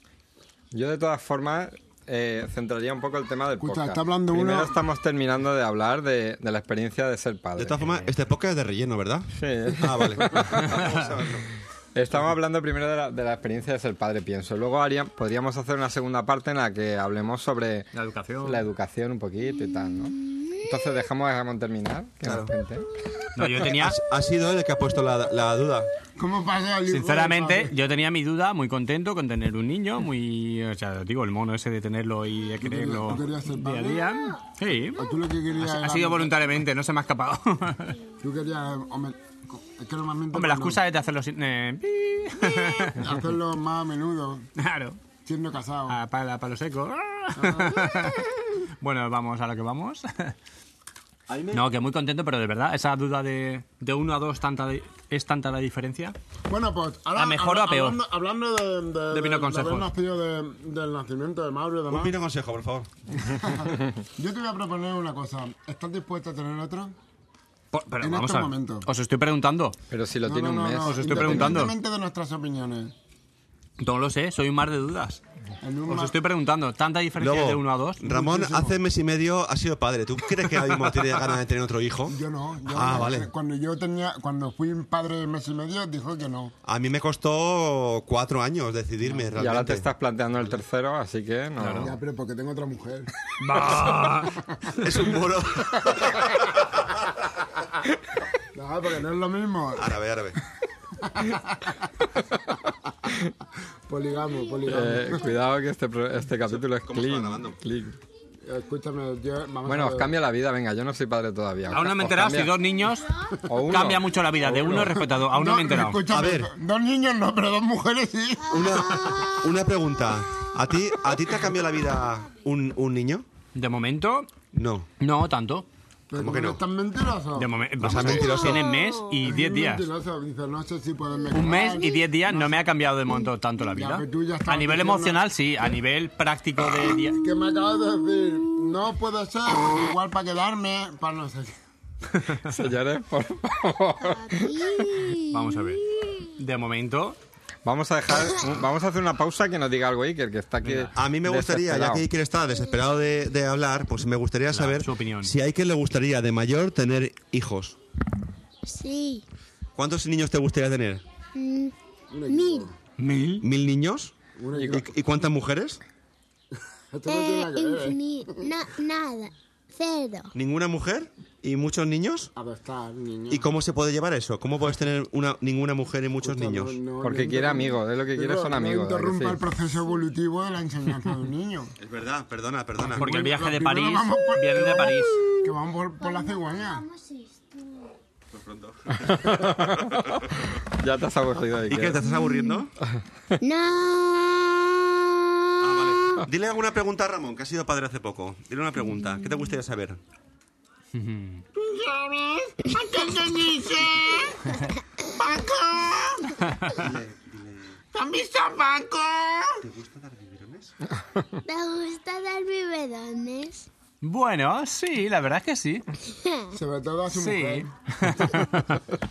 Yo de todas formas eh, centraría un poco el tema del Escucha, podcast. está hablando Primero uno- estamos terminando de hablar de, de la experiencia de ser padre. Ah, De todas formas, este podcast es de relleno, ¿verdad? Sí. Ah, vale. Estamos hablando primero de la, de la experiencia de ser padre, pienso. Luego haría- podríamos hacer una segunda parte en la que hablemos sobre La educación. la educación un poquito y tal, ¿no? Entonces dejamos a Ramón terminar. que nos cuente. No, yo tenía, Ha- Ha sido el que ha puesto la, la duda. ¿Cómo pasa el hijo del sinceramente, padre? yo tenía mi duda, muy contento con tener un niño, muy, o sea, digo, el mono ese de tenerlo y de querías- quererlo tú querías ser día a padre? día. Sí. ¿O Ah, tú lo que querías Ha era- sido voluntariamente, no se me ha escapado. Tú querías. Hombre, es que normalmente. Hombre, la cuando- excusa es de hacerlo sin... eh, pi. Hacerlo más a menudo, claro. siendo casado. A pala- palo seco. bueno, vamos a lo que vamos. No, que muy contento, pero de verdad, esa duda de, de uno a dos tanta de- es tanta la diferencia. Bueno, pues ahora. ¿A mejor o a peor? Hablando, hablando de. De, De vino consejos. haber nacido de- del nacimiento de Mauro y Un demás. vino consejo, por favor. Yo te voy a proponer una cosa. ¿Estás dispuesto a tener otro? Por- pero En vamos estos a ver, momentos. Os estoy preguntando. Pero si lo No, tiene no, un no, mes. no. Os estoy preguntando. Independientemente de nuestras opiniones. No lo sé, soy un mar de dudas. En un Os ma- estoy preguntando, ¿tanta diferencia Luego, de uno a dos? Ramón, hace mes y medio ha sido padre. ¿Tú crees que ahora mismo tiene ganas de tener otro hijo? Yo no. Yo ah, no. vale. Cuando yo tenía, cuando fui padre de mes y medio, dijo que no. A mí me costó cuatro años decidirme Y realmente. ahora te estás planteando el tercero, así que no. Ya, pero porque tengo otra mujer. Bah. Es un muro. No, porque no es lo mismo. árabe, árabe. Poligamo, poligamo. Eh, cuidado que este, pro- este capítulo es ¿Cómo se va clean, grabando? clean. Escúchame, yo. Vamos Bueno, a os ver. cambia la vida, venga, yo no soy padre todavía. Os Aún no me ca- he os enterado, cambia- si dos niños o uno. cambia mucho la vida. De uno respetado, aún no, Dos- me he enterado. Escúchame, A ver. Dos niños no, pero dos mujeres sí. Una, una pregunta. ¿A ti, ¿A ti te ha cambiado la vida un, un niño? De momento, No. no tanto. Pero ¿Cómo que no? ¿Están mentirosos? De momento, sea, mentiroso. tienen mes y diez días. Mentirosos, dice, no sé si pueden mejorar. Un mes y 10 días no me ha cambiado de momento tanto la Ya, vida. pero tú ya estabas A nivel diciendo- emocional, sí. A nivel práctico de día. Que me acabas de decir, no puede ser, igual para quedarme, para no sé qué. Señores, por favor. Vamos a ver. De momento, Vamos a dejar, un- vamos a hacer una pausa que nos diga algo Iker, que está aquí. A mí me gustaría, ya que Iker está desesperado de, de hablar, pues me gustaría saber su opinión. si a Iker le gustaría de mayor tener hijos. Sí. ¿Cuántos niños te gustaría tener? Mm, Mil. mil. ¿Mil niños? Un equipo. ¿Y, y cuántas mujeres? Esto no tiene Eh, nada que ver. ¿eh? infinito. Na- nada. Cero. ¿Ninguna mujer? ¿Y muchos niños? Adoptar, niño. ¿Y cómo se puede llevar eso? ¿Cómo puedes tener una, ninguna mujer y muchos Escucha, niños? no- no- Porque no quiere interrumpa- amigos, es lo que quiere Pedro, son amigos, No ¿a que interrumpa sí? el proceso evolutivo de la enseñanza de un niño. Es verdad, perdona, perdona. Porque el viaje de Primero París vamos por- viene de París. Que vamos por, por la cigüeña. que ya te has aburrido ¿Y qué? ¿Te Iker. estás aburriendo? No. Ah, vale. Dile alguna pregunta a Ramón, que ha sido padre hace poco. Dile una pregunta. ¿Qué te gustaría saber? ¿Te gusta dar biberones? Bueno, sí, la verdad es que sí. Sobre todo a su Sí. mujer.